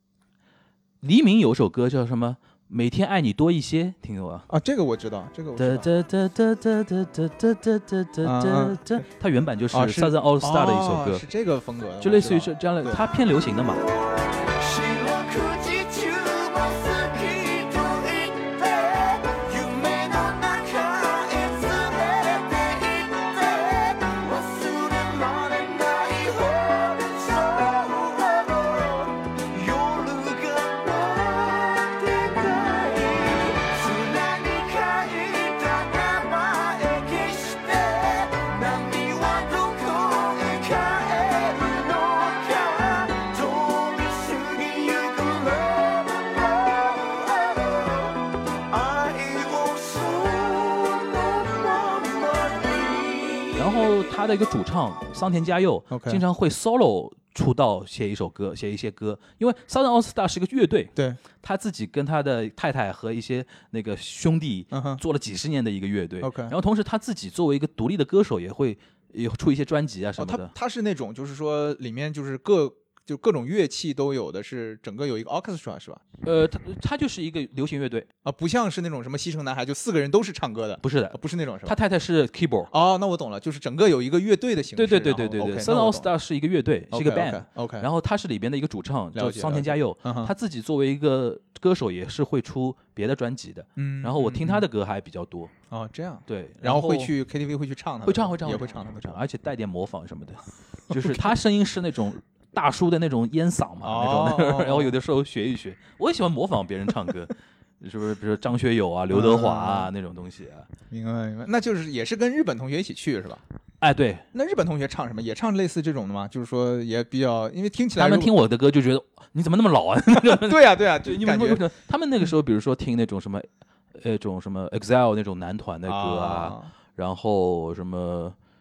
黎明有首歌叫什么？每天爱你多一些，听过吧？啊，这个我知道，这个我哒哒知道。哒哒哒哒哒哒哒哒哒哒，它原版就是啊 Southern All Star 的一首哦歌是，这个风格的，就类似于我知这道这样的，对它偏流行的嘛。白くじ中も好きと言って夢の中へ連れて行って忘れられないほど空の夜が鳴ってたい砂に書いた名前消して波はどこへ帰るのか通り過ぎゆく love 愛をそのままに然后他的一个主唱桑田佳佑 OK 经常会 solo 出道，写一首歌，写一些歌。因为 Southern All Star 是个乐队，对，他自己跟他的太太和一些那个兄弟嗯哼做了几十年的一个乐队。 OK 然后同时他自己作为一个独立的歌手，也会也出一些专辑啊什哦，么他的。他是那种就是说里面就是各就各种乐器都有的是整个有一个 orchestra 是吧？呃，它它就是一个流行乐队，啊，不像是那种什么西城男孩，就四个人都是唱歌的，不是啊的，不是那种是吧？他太太是 keyboard，哦，那我懂了，就是整个有一个乐队的形式。对对对对对哦对，Sun All Star 是一个乐队，是一个 band， OK，嗯然后他是里边的一个主唱，了叫解桑了田解佳佑，后他自己作为一个歌手也是会出别的专辑的，嗯，然后我听他嗯的歌还比较多，嗯哦这样，对，然后后会去 KTV 会去唱他的会唱歌会唱也会唱他会的唱，歌。而且带点模仿什么的， 就是他声音是那种大叔的那种烟嗓嘛，那种哦哦哦的， 然后有的时候学一学，我也喜欢模仿别人唱歌。是不是？比如说张学友啊、刘德华嗯啊、那种东西啊？明白明白，那就是也是跟日本同学一起去是吧？哎，对，那日本同学唱什么？也唱类似这种的吗？就是说也比较，因为听起来他们如听我的歌就觉得你怎么那么老啊？ 对呀对呀，就对，因为感为觉什么他们那个时候，比如说听那种什么，那种什么 EXILE 那种男团的歌啊，啊然后什么